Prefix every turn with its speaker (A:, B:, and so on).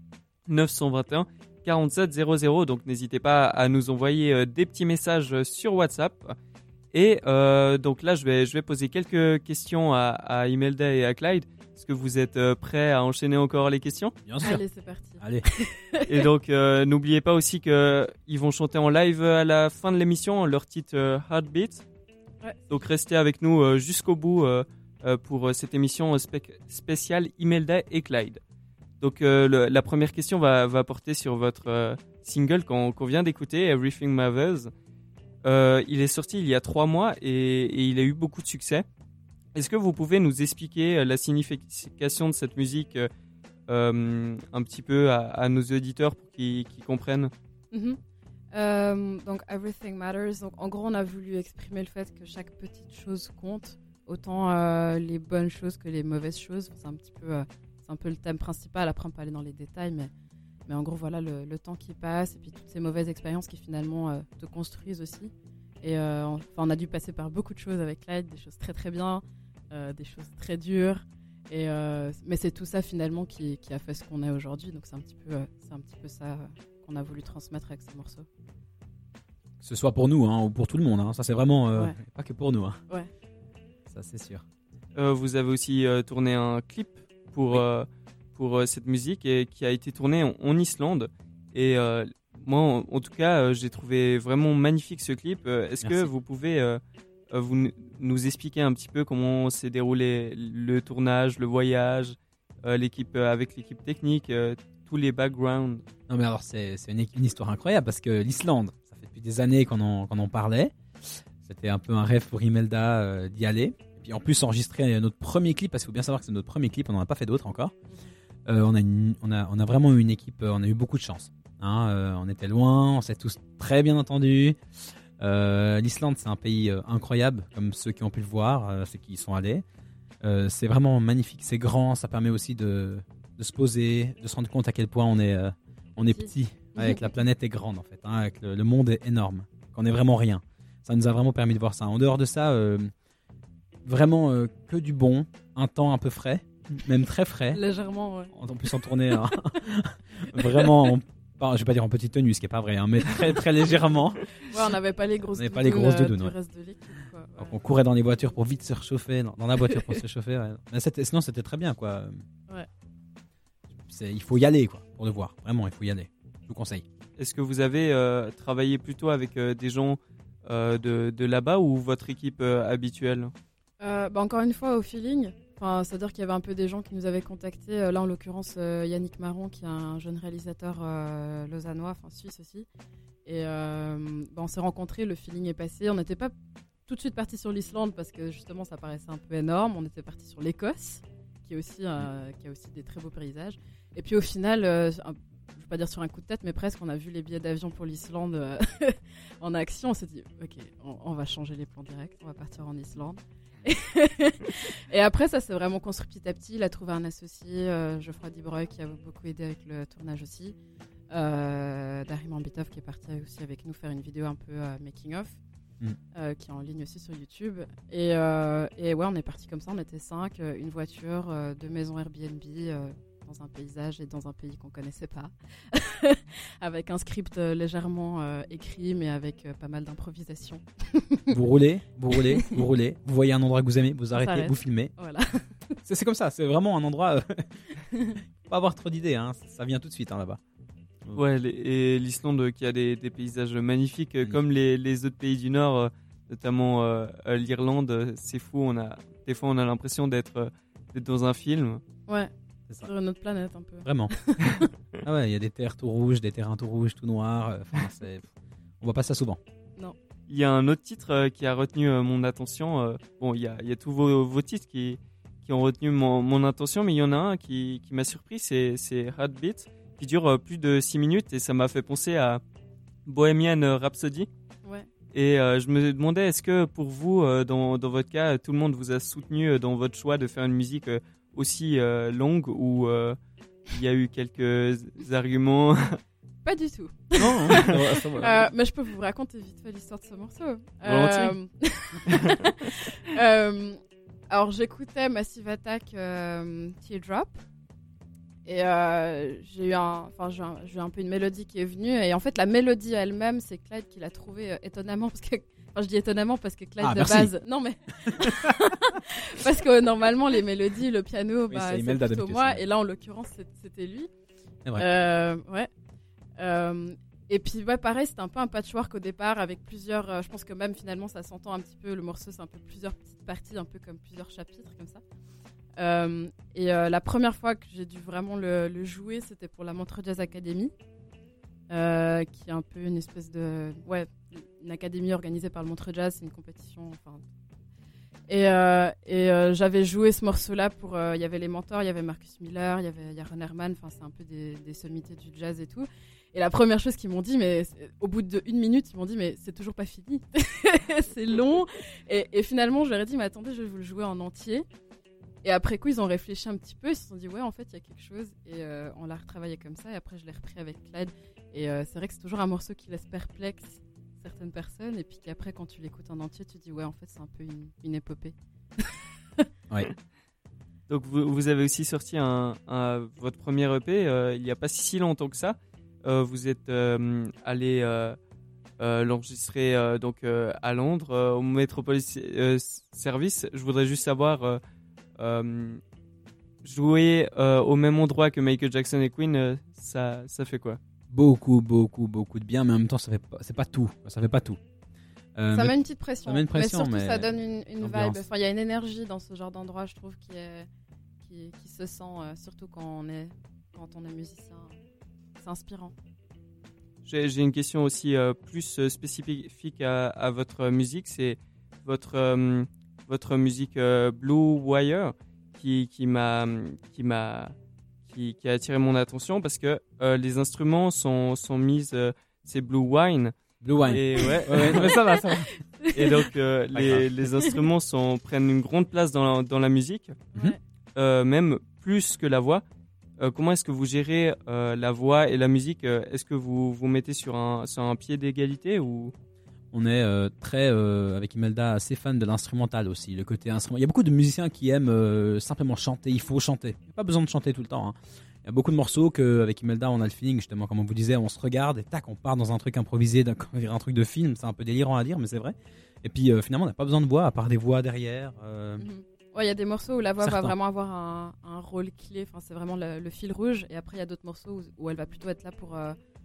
A: 921 47 00. Donc n'hésitez pas à nous envoyer des petits messages sur WhatsApp. Et donc là je vais, je vais poser quelques questions à Imelda et à Clyde. Est-ce que vous êtes euh, prêts à enchaîner encore les questions?
B: Bien sûr.
C: Allez, c'est parti.
B: Allez.
A: Et donc, euh, n'oubliez pas aussi qu'ils vont chanter en live à la fin de l'émission leur titre euh, Heartbeat.
C: Ouais.
A: Donc, restez avec nous euh, jusqu'au bout euh, euh, pour euh, cette émission euh, spec- spéciale Imelda et Clyde. Donc, euh, le- la première question va, va porter sur votre euh, single qu'on qu'on vient d'écouter, Everything Matters. Euh, il est sorti il y a trois mois et, et il a eu beaucoup de succès. Est-ce que vous pouvez nous expliquer euh, la signification de cette musique euh, euh, un petit peu à, nos auditeurs pour qu'ils comprennent?
C: Mhm. Donc Everything Matters. Donc en gros, on a voulu exprimer le fait que chaque petite chose compte, autant les bonnes choses que les mauvaises choses. C'est un petit peu, un peu le thème principal. Après, on peut aller dans les détails, mais mais en gros, voilà le, temps qui passe et puis toutes ces mauvaises expériences qui finalement te construisent aussi. Et enfin, on a dû passer par beaucoup de choses avec Clyde, des choses très très bien, des choses très dures. Et euh, mais c'est tout ça finalement qui, qui a fait ce qu'on est aujourd'hui. Donc c'est un petit peu, euh, c'est un petit peu ça euh, qu'on a voulu transmettre avec ce morceau.
B: Que ce soit pour nous hein, ou pour tout le monde. hein. Ça, c'est vraiment euh,
C: Ouais.
B: pas que pour nous. hein.
C: Ouais.
B: Ça, c'est sûr.
A: Euh, Vous avez aussi euh, tourné un clip pour, euh, pour euh, cette musique et qui a été tourné en, en Islande. Et euh, moi, en, en tout cas, euh, j'ai trouvé vraiment magnifique ce clip. Euh, Est-ce que vous pouvez euh, euh, vous n- nous expliquer un petit peu comment s'est déroulé le tournage, le voyage, euh, l'équipe euh, avec l'équipe technique, euh, tous les backgrounds
B: Non, mais alors, c'est une, histoire incroyable parce que l'Islande, ça fait depuis des années qu'on en, parlait. C'était un peu un rêve pour Imelda euh, d'y aller. Et puis en plus, enregistrer notre premier clip, parce qu'il faut bien savoir que c'est notre premier clip, on n'en a pas fait d'autres encore. Euh, on, a vraiment eu une équipe, euh, on a eu beaucoup de chance. Hein, euh, on était loin, on s'est tous très bien entendus. Euh, L'Islande, c'est un pays euh, incroyable, comme ceux qui ont pu le voir, euh, ceux qui y sont allés. C'est vraiment magnifique, c'est grand, ça permet aussi de, de se poser, de se rendre compte à quel point on est, on est
C: Petit.
B: avec la planète est grande en fait, hein, avec le, le monde est énorme, qu'on est vraiment rien. Ça nous a vraiment permis de voir ça. En dehors de ça, vraiment que du bon, un temps un peu frais, même très frais.
C: Légèrement, ouais.
B: En plus en tournée, hein, vraiment, en- pas- je vais pas dire en petite tenue, ce qui est pas vrai, hein, mais très très légèrement.
C: Ouais, on n'avait pas les grosses
B: On n'avait pas les grosses
C: euh,
B: doudounes,
C: du
B: ouais.
C: reste de l'équipe. quoi, ouais.
B: Donc on courait dans les voitures pour vite se réchauffer, dans, dans la voiture pour se réchauffer. ouais. Mais c'était- sinon c'était très bien quoi. Il faut y aller quoi, pour le voir. Vraiment, il faut y aller. Je vous conseille.
A: Est-ce que vous avez euh, travaillé plutôt avec euh, des gens euh, de, de là-bas ou votre équipe euh, habituelle?
C: Euh, bah, encore une fois, au feeling. Enfin, C'est-à-dire qu'il y avait un peu des gens qui nous avaient contactés. Euh, là, en l'occurrence, euh, Yannick Marron, qui est un jeune réalisateur euh, lausannois, enfin suisse aussi. Et bah, on s'est rencontrés, le feeling est passé. On n'était pas tout de suite parti sur l'Islande parce que justement, ça paraissait un peu énorme. On était parti sur l'Écosse, qui, a aussi des très beaux paysages. Et puis au final, un- je ne vais pas dire sur un coup de tête, mais presque, on a vu les billets d'avion pour l'Islande en action. On s'est dit, ok, on va changer les plans directs, on va partir en Islande. et après, ça s'est vraiment construit petit à petit. Il a trouvé un associé, euh, Geoffroy Dibreuil, qui a beaucoup aidé avec le tournage aussi. Euh, Darim Ambitov, qui est parti aussi avec nous faire une vidéo un peu euh, making of,
B: Mm.
C: euh, qui est en ligne aussi sur YouTube. Et, et ouais, on est parti comme ça. On était cinq, une voiture, deux maisons Airbnb. Dans un paysage et dans un pays qu'on connaissait pas, avec un script euh, légèrement euh, écrit, mais avec euh, pas mal d'improvisation.
B: Vous roulez, vous roulez, vous roulez. Vous voyez un endroit que vous aimez, vous arrêtez, vous filmez.
C: Voilà.
B: C'est comme ça. C'est vraiment un endroit. euh, faut pas avoir trop d'idées. Hein. Ça vient tout de suite hein, là-bas.
A: Ouais, et l'Islande qui a des, des paysages magnifiques,
B: Magnifique.
A: comme les, les autres pays du Nord, notamment euh, l'Irlande, c'est fou. On a, des fois, on a l'impression d'être dans un film.
C: Ouais,
B: ça.
C: sur une autre planète un peu.
B: Vraiment. ah ouais, il y a des terres tout rouges, des terrains tout rouges, tout noirs. euh, enfin, c'est- On voit pas ça souvent.
A: Il y a un autre titre euh, qui a retenu euh, mon attention. euh, bon, il y a, il y a tous vos, vos titres qui, qui ont retenu mon, mon attention, mais il y en a un qui, qui m'a surpris, c'est c'est Heartbeat, qui dure euh, plus de 6 minutes et ça m'a fait penser à Bohemian Rhapsody.
C: Ouais.
A: Et euh, je me demandais, est-ce que pour vous, euh, dans, dans votre cas, tout le monde vous a soutenu euh, dans votre choix de faire une musique euh, aussi euh, longue ou euh, il y a eu quelques arguments?
C: Pas du tout.
B: Non, va.
C: Euh, mais je peux vous raconter vite fait l'histoire de ce morceau. Euh, euh, alors j'écoutais Massive Attack euh, Teardrop et euh, j'ai eu un, enfin j'ai un- j'ai eu un peu une mélodie qui est venue et en fait la mélodie elle-même c'est Clyde qui l'a trouvée euh, étonnamment parce que Enfin, je dis étonnamment parce que Clyde
B: Ah,
C: de
B: merci.
C: base. Non, mais. parce que normalement, les mélodies, le piano,
B: Oui,
C: bah,
B: c'est
C: plutôt moi. Et là, en l'occurrence, c'était lui.
B: Vrai.
C: Euh, ouais. Euh, et puis, ouais, pareil, c'était un peu un patchwork au départ avec plusieurs. euh, je pense que même finalement, ça s'entend un petit peu. Le morceau, c'est un peu plusieurs petites parties, un peu comme plusieurs chapitres, comme ça. Euh, et euh, la première fois que j'ai dû vraiment le, le jouer, c'était pour la Montreux Jazz Academy, euh, qui est un peu une espèce de. Ouais, une académie organisée par le Montreux Jazz, c'est une compétition. Et, euh, euh, j'avais joué ce morceau-là pour. euh, Il y avait les mentors, il y avait Marcus Miller, il y avait Yaron Herman, enfin, c'est un peu des, sommités du jazz et tout. Et la première chose qu'ils m'ont dit, mais au bout de une minute, ils m'ont dit, mais c'est toujours pas fini. c'est long. Et, finalement, je leur ai dit, mais attendez, je vais vous le jouer en entier. Et après coup, ils ont réfléchi un petit peu, ils se sont dit, ouais, en fait, il y a quelque chose. Et on l'a retravaillé comme ça. Et après, je l'ai repris avec Clyde. Et c'est vrai que c'est toujours un morceau qui laisse perplexe certaines personnes. Et puis qu'après, quand tu l'écoutes en entier, tu dis, ouais, en fait, c'est un peu une, épopée.
A: Donc vous, avez aussi sorti un, votre premier EP euh, il n'y a pas si longtemps que ça. Euh, vous êtes euh, allé l'enregistrer donc à Londres au Metropolis Service. Je voudrais juste savoir jouer au même endroit que Michael Jackson et Queen, ça, ça fait quoi?
B: Beaucoup, beaucoup, beaucoup de bien, mais en même temps, ça fait pas, c'est pas tout. Ça fait pas tout. Euh,
C: ça met une petite pression.
B: ça met une pression,
C: mais surtout,
B: mais
C: ça donne une, une vibe. Enfin, il y a une énergie dans ce genre d'endroit, je trouve, qui, est, qui, qui se sent, euh, surtout quand on est, quand on est musicien. C'est inspirant.
A: J'ai j'ai une question aussi euh, plus euh, spécifique à, à votre musique. C'est votre, euh, votre musique euh, Blue Wire qui, qui m'a qui m'a qui, qui a attiré mon attention parce que euh, les instruments sont, sont mis euh, c'est Blue Wine
B: Blue Wine.
A: et ouais,
B: Ouais, ouais, non, mais ça va, ça va.
A: et donc euh, les, instruments sont prennent une grande place dans la, dans la musique
B: Mhm.
C: Ouais.
A: euh, même plus que la voix. Euh, comment est-ce que vous gérez euh, la voix et la musique euh, Est-ce que vous vous mettez sur un, sur un pied d'égalité ou?
B: On est euh, très, euh, avec Imelda, assez fan de l'instrumental aussi, le côté instrument. Il y a beaucoup de musiciens qui aiment euh, simplement chanter, il faut chanter. Il n'y a pas besoin de chanter tout le temps. hein. Il y a beaucoup de morceaux qu'avec Imelda, on a le feeling, justement, comme on vous disait, on se regarde et tac, on part dans un truc improvisé, dirait un truc de film. C'est un peu délirant à dire, mais c'est vrai. Et puis finalement, on n'a pas besoin de voix, à part des voix derrière.
C: Mhm. Ouais, il y a des morceaux où la voix
B: Certains.
C: va vraiment avoir un, un rôle clé. Enfin, c'est vraiment le, le fil rouge. Et après, il y a d'autres morceaux où, où elle va plutôt être là pour euh,